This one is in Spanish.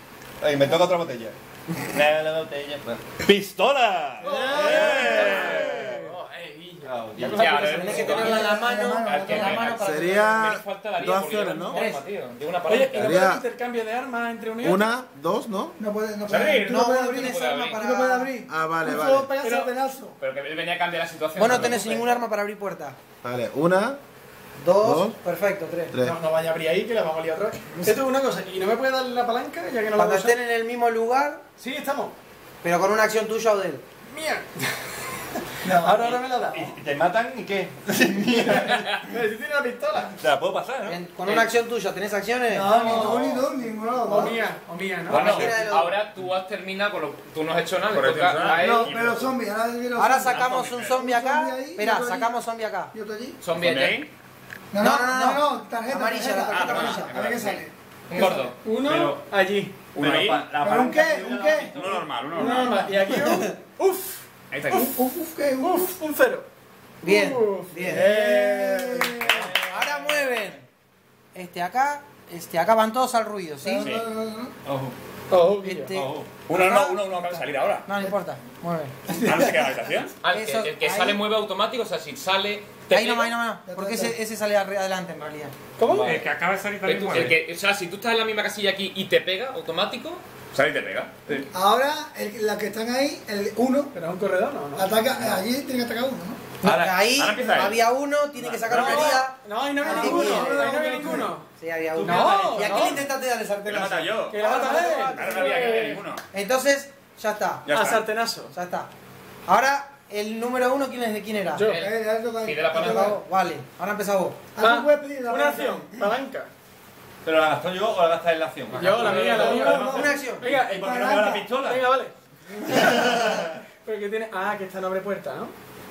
Ay, me toca otra botella. La, la botella. ¡Pistola! Ah, Ya, que tenerla en la mano, En la mano, la para Sería dos acciones, ¿no? Oye, ¿y no Sería- puedes intercambio de armas entre otro? una, dos, ¿no? No puede, no Abrir. puede. No, no puedes no abrir esa arma para- no puedes abrir. Ah, vale, vale. solo pegas Pero- que venía a cambiar la situación. Vos no tenés ningún arma para abrir puertas. Vale, una, Dos, Dos. perfecto, tres. tres. No, no vaya a abrir ahí que la vamos a liar otra vez. Esto es una cosa, ¿y no me puede dar la palanca ya que no la Cuando voy a usar? estén en el mismo lugar, Sí, estamos. pero con una acción tuya o de él. Mía. No, Ahora, ahora me la da. ¿Y te matan y qué? Si tiene la pistola. Te la puedo pasar, ¿no? En- Con una acción tuya, ¿tenés acciones? No, ni tú, ni tú, ni ninguno de los O dos. mía, o mía, ¿no? Bueno, Cualquiera de los dos. ahora tú has terminado con lo tú no has hecho nada. Le Correcto, toca ¿verdad? a él. No, y- pero los zombies, ahora vienen los Ahora zombies. sacamos un zombie acá. ahí, otro sacamos zombie acá. ¿Y otro allí? Zombie. No, No, no, no, tarjeta, Amarilla, la tarjeta, tarjeta amarilla. amarilla. A ver qué sale. Un gordo. Uno Pero- allí. Uno ahí. pa- la ¿Pero un qué? ¿Un qué? Uno normal, uno Uno normal. normal. Y aquí un. ¡Uf! Ahí está aquí. Uf, uf, ¿qué? Uf. ¡Uf! Un cero. Bien, Uf. bien. Eh. Ahora mueven. Este acá, este acá van todos al ruido, ¿sí? No. Ojo, Oh, Este, ojo. Uno no, uno no acaba de salir ahora. no, no importa, mueven. Ah, no se queda la habitación. Ah, el que, Eso, el que ahí. sale mueve automático, o sea, si sale. Ahí nomás, ahí nomás, porque ese, ese sale adelante en realidad. ¿Cómo? El que acaba de salir también El, que, o sea, si tú estás en la misma casilla aquí y te pega automático, Sale y te pega. Ahora, el, la que están ahí, el uno, ¿Pero es un corredor no? no? ataca, allí tiene que atacar uno, ¿no? Ahora- ahí ahora había uno, tiene que sacar una herida. No, ahí no había Ah, ninguno. Ahí no había ninguno. Sí, había uno. No, y aquí no. le intentaste darle Que lo he sartenazo. matado yo. Que la mata él. Ahora no había que ninguno. Entonces, ya está. Ya A está. sartenazo. Ya está. Ahora, el número uno, ¿quién es de quién era? Yo. Él. Eh, la palanca. Vale, ahora empezá vos. Ah, la Una acción. Palanca. ¿Pero la gastó yo o la gasta en la acción? Yo, la mía, la mía. Una acción. Venga, ¿Y por qué no me da la pistola? Venga, vale. Pero que tiene. Ah, que esta no abre puerta, ¿no?